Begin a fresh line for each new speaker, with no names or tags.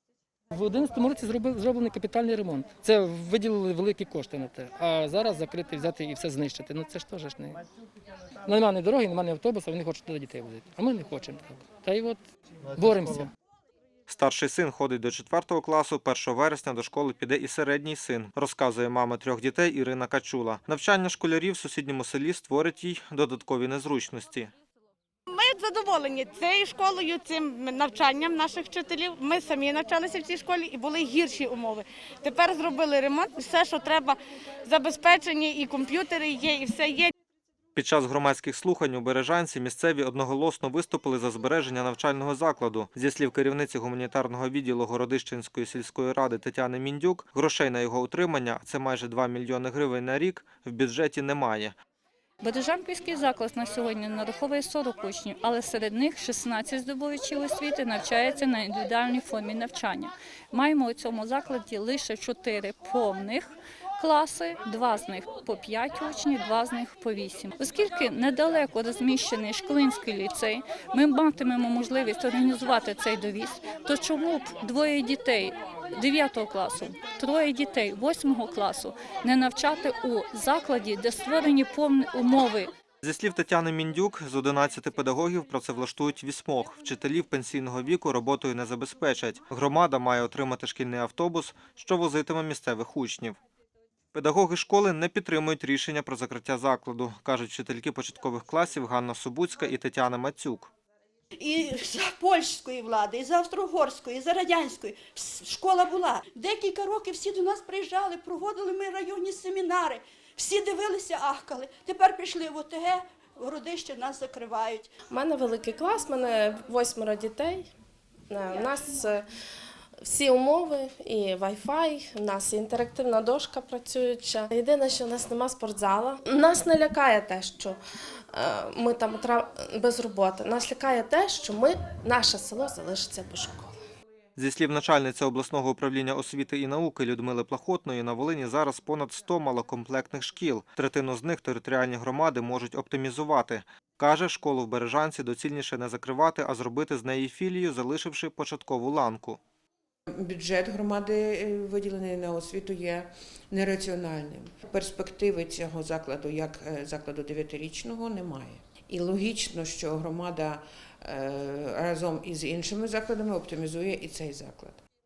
В 2011 році зробив зроблений капітальний ремонт. Це виділили великі кошти на те. А зараз закрити, взяти і все знищити. Ну це ж теж ж не. Ну, Нема ні дороги, немає автобуса, вони хочуть туди дітей возити. А ми не хочемо. Та й от боремося.
Старший син ходить до 4 класу. 1 вересня до школи піде і середній син, розказує мама трьох дітей Ірина Качула. Навчання школярів в сусідньому селі створить їй додаткові незручності.
Ми задоволені цією школою, цим навчанням наших вчителів. Ми самі навчалися в цій школі і були гірші умови. Тепер зробили ремонт, все, що треба, забезпечені, і комп'ютери є, і все є.
Під час громадських слухань у Бережанці місцеві одноголосно виступили за збереження навчального закладу. Зі слів керівниці гуманітарного відділу Городищенської сільської ради Тетяни Міндюк, грошей на його утримання, це майже 2 мільйони гривень на рік, в бюджеті немає.
Бережанківський заклад на сьогодні нараховує 40 учнів, але серед них 16 здобувачів освіти навчаються на індивідуальній формі навчання. Маємо у цьому закладі лише 4 повних класи, два з них по 5 учнів, два з них по 8. Оскільки недалеко розміщений Шклинський ліцей, ми матимемо можливість організувати цей довіз, то чому б двоє дітей 9 класу, троє дітей 8 класу не навчати у закладі, де створені повні умови
Зі слів Тетяни Міндюк, з 11 педагогів працевлаштують вісьмох. Вчителів пенсійного віку роботою не забезпечать. Громада має отримати шкільний автобус, що возитиме місцевих учнів. Педагоги школи не підтримують рішення про закриття закладу, кажуть вчительки початкових класів Ганна Собуцька і Тетяна Мацюк.
І за польської влади, і за австро-угорської, і за радянської школа була. Декілька років всі до нас приїжджали, проводили ми районні семінари. Всі дивилися, ахкали. Тепер прийшли в ОТГ, городище нас закривають.
У мене великий клас, у мене восьмеро дітей. Е, У нас е, всі умови, і Wi-Fi, у нас і інтерактивна дошка працююча. Єдине, що у нас нема спортзала. Нас не лякає те, що е, ми там без роботи. Нас лякає те, що ми, наше село залишиться без школи.
Зі слів начальниці обласного управління освіти і науки Людмили Плахотної, на Волині зараз понад 100 малокомплектних шкіл. Третину з них територіальні громади можуть оптимізувати. Каже, школу в Бережанці доцільніше не закривати, а зробити з неї філію, залишивши початкову ланку.
Бюджет громади е, виділений на освіту є нераціональним. Перспективи цього закладу, як е, закладу дев'ятирічного, немає. І логічно, що громада е, разом із іншими закладами оптимізує і цей заклад.